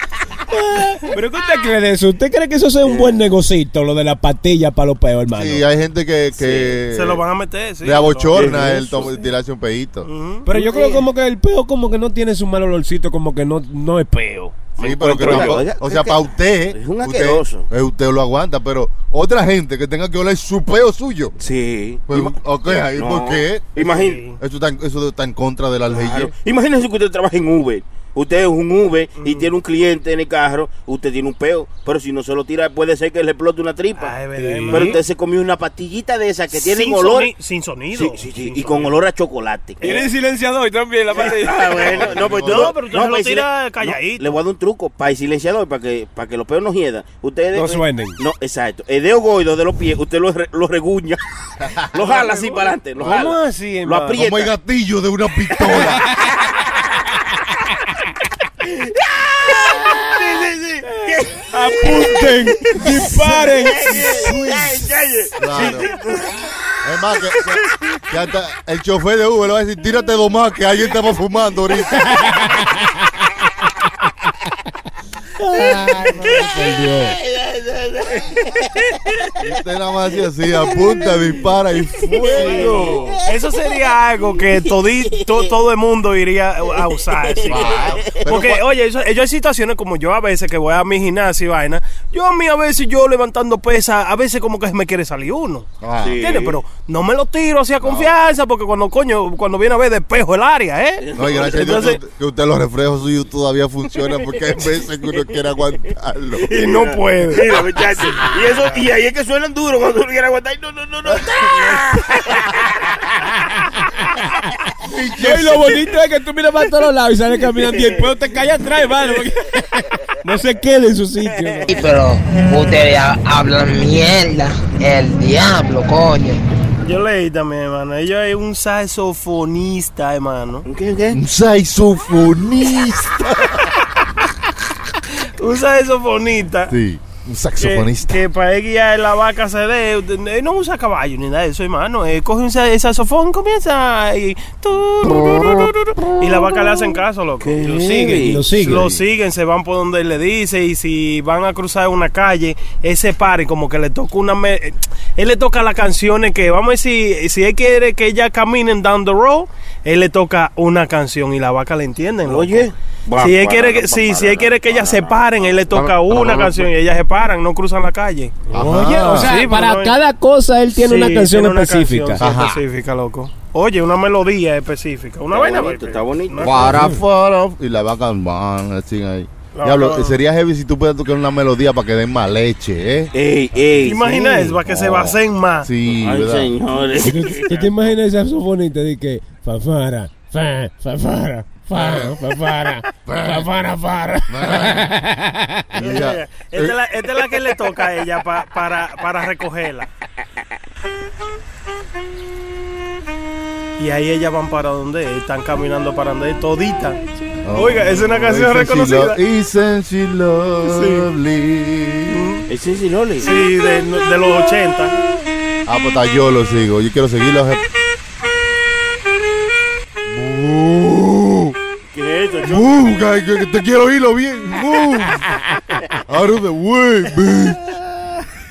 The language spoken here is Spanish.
¿Pero qué usted cree de eso? ¿Usted cree que eso sea un buen negocito, lo de la pastilla para los peos, hermano? Sí, hay gente que, que Se lo van a meter, sí. le abochorna Sí, el eso, tom- tirarse un peito. Ujú. Pero yo creo como que el peo como que no tiene su mal olorcito, como que no, no es peo. Sí, pero que Oiga, tampoco- oiga, o sea, que- para usted, es un usted, asqueroso. eh, usted lo aguanta, pero otra gente que tenga que oler su peo suyo. Sí. Pues, ok, ahí No. por qué? Imagín- Eso está, en- eso está en contra de las claro. leyes. Imagínese que usted trabaja en Uber. Usted es un Uber Mm. y tiene un cliente en el carro. Usted tiene un peo. Pero si no se lo tira, puede ser que le explote una tripa. Ay, Ah, verdad, hermano. pero usted se comió una pastillita de esas que Sin tienen olor. soni- sin sonido. Sí, sí, sí, Sin y con sonido. olor a chocolate. silenciador también la Ah, bueno, no, pues No, todo- pero usted se lo para el tira silen- calladito. no, le voy a dar un truco para el silenciador, para que, para que los peos no hiedan. Ustedes, No suenen. No, exacto. El dedo goido de los pies, usted lo, re- lo reguña. lo jala así para adelante. Lo ¿Cómo jala. así, Lo hermano? aprieta. Como el gatillo de una pistola. ¡Apunten! ¡Disparen! claro. Es más, que, que- que hasta el chofer de Uber le va a decir, tírate dos más que alguien estaba fumando ahorita. Y usted nada más hace así, apunta, dispara y fuego. Eso sería algo que todi- to- todo el mundo iría a usar. sí. pero Porque, cua- oye, eso- yo hay situaciones como yo a veces que voy a mi gimnasio y vaina. Yo a mí a veces yo levantando pesas, a veces como que me quiere salir uno. Ah, ¿Entiendes? Pero no me lo tiro hacia confianza porque cuando coño, cuando viene a ver despejo el área, ¿eh? No, y gracias a Entonces- Dios que, que usted los reflejos suyos todavía funcionan porque hay veces que uno quiere aguantarlo. Y no puede. Mira, muchachos. Y, eso, y ahí es que suenan duro cuando uno quiere aguantar. No, no, no, no. No, y lo bonito es que tú miras para todos lados y sales caminando y el pueblo te cae atrás, hermano. porque No se quede en su sitio. ¿no? Sí, pero ustedes ha- hablan mierda. El diablo, coño. Yo leí también, hermano. Ella es un saxofonista, hermano. ¿Qué, qué? Un saxofonista. Un saxofonista. Sí, un que, saxofonista. que para él guiar la vaca se dé, usted- él no usa caballo ni nada de eso, hermano. Él coge un sa- el saxofón, comienza y, y la vaca le hacen caso, loco. ¿Qué? Y Lo siguen, Y lo siguen. Lo siguen, se van por donde él le dice y si van a cruzar una calle, ese pare como que le toca una... me- eh, él le toca las canciones que, vamos a decir, si él quiere que ella caminen down the road, él le toca una canción y la vaca le entienden. loco. Oye. Si él quiere que, sí, si él quiere que ellas se paren, él le toca una canción y ellas se paran, no cruzan la calle. Ajá. Oye, o sea, Sí, para pero no- cada cosa él tiene Sí, una canción tiene una específica. canción, sí, específica, loco. Oye, una melodía específica. Una Está vaina. pues. bonito, baby. está bonito. Una- Para, para, y la vaca van así ahí. La Diablo, vaca- sería heavy si tú puedes tocar una melodía para que den más leche, ¿eh? Ey, ey. Imagina sí. eso, para que se No. basen más. Sí, Ay, ¿verdad? señores. ¿Tú, tú te imaginas esa saxofonista de que fafara, fa, fafara, fa, fafara, fafara, Ya, ya, ya. fara? Esta, es la, esta es la que le toca a ella pa- para, para recogerla. Y ahí ellas van para donde él, están caminando para donde él, todita. Oh. Oiga, es una canción Isn't she reconocida. eh, lo- Isn't she lovely? Ese es el ole. Sí, de, de los 80. Ah, pues está, yo lo sigo. Yo quiero seguirlo. eh. ¡Bú! ¿Qué es eso? ¡Bú! que- que- que Te quiero oírlo bien. ¡Bú! Out of the way, bitch.